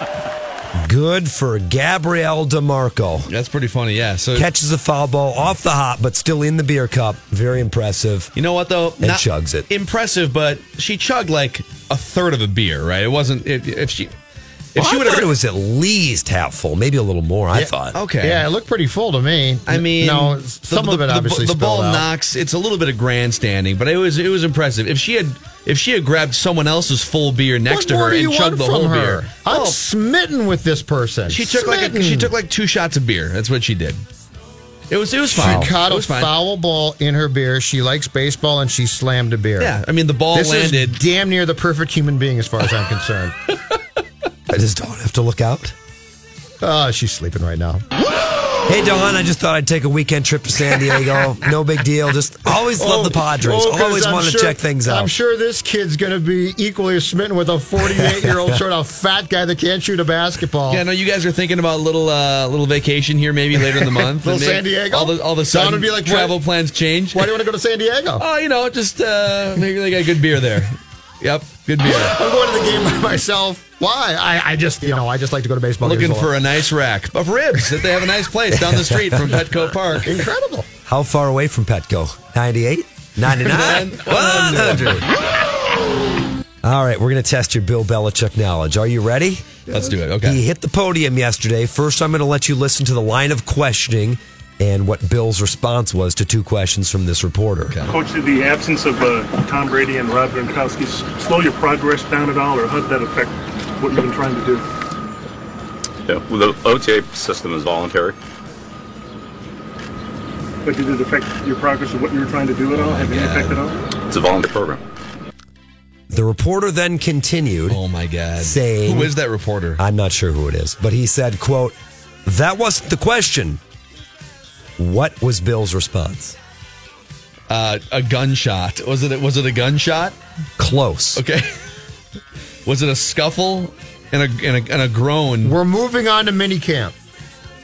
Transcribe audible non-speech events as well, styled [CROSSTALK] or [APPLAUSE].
Good for Gabrielle DeMarco. That's pretty funny, yeah. So Catches a foul ball off the hop, but still in the beer cup. Very impressive. You know what though? And chugs it. Impressive, but she chugged like a third of a beer, right? It wasn't if, if she if Well, she would thought have it was at least half full, maybe a little more. I Yeah. thought. okay. Yeah, it looked pretty full to me. I mean, no, some the, of it the- obviously the, ball out. knocks. It's a little bit of grandstanding, but it was it was impressive. If she had if she had grabbed someone else's full beer next What to her and chugged the whole from beer. I'm oh, smitten with this person. she took like a, she took like two shots of beer. That's what she did. It was it was fine. She caught it a fine. foul ball in her beer. She likes baseball and she slammed a beer. Yeah, I mean the ball this landed. is damn near the perfect human being as far as I'm concerned. [LAUGHS] I just don't have to look out? Oh, she's sleeping right now. Hey, Dawn, I just thought I'd take a weekend trip to San Diego. no big deal. Just always love the Padres. Oh, 'cause always want to sure- check things out. I'm sure this kid's going to be equally smitten with a 48 year old [LAUGHS] sort of fat guy that can't shoot a basketball. Yeah, no, you guys are thinking about a little uh, little vacation here, maybe later in the [LAUGHS] month. Little San Diego? All the all the Don sudden would be like, travel what- plans change. Why do you want to go to San Diego? [LAUGHS] Oh, you know, just uh, maybe they got good beer there. Yep, good beer. [LAUGHS] I'm going to the game by myself. Why? I, I just, you know, I just like to go to baseball Looking for a nice rack of ribs that they have a nice place down the street from Petco Park. Incredible. How far away from Petco? 98? 99? 100. All right, we're going to test your Bill Belichick knowledge. Are you ready? Let's do it. Okay. He hit the podium yesterday. First, I'm going to let you listen to the line of questioning and what Bill's response was to two questions from this reporter. Coach, did the absence of uh, Tom Brady and Rob Gronkowski slow your progress down at all, or how did that affect what you've been trying to do? Yeah, well, the OTA system is voluntary. But did it affect your progress of what you were trying to do at all? Have any effect at all? It's a voluntary program. The reporter then continued. Oh my God! Saying, Who is that reporter? I'm not sure who it is, but he said, "quote That wasn't the question." What was Bill's response? Uh, a gunshot. Was it? Was it a gunshot? Close. Okay. [LAUGHS] was it a scuffle and a and a, and a groan? We're moving on to minicamp.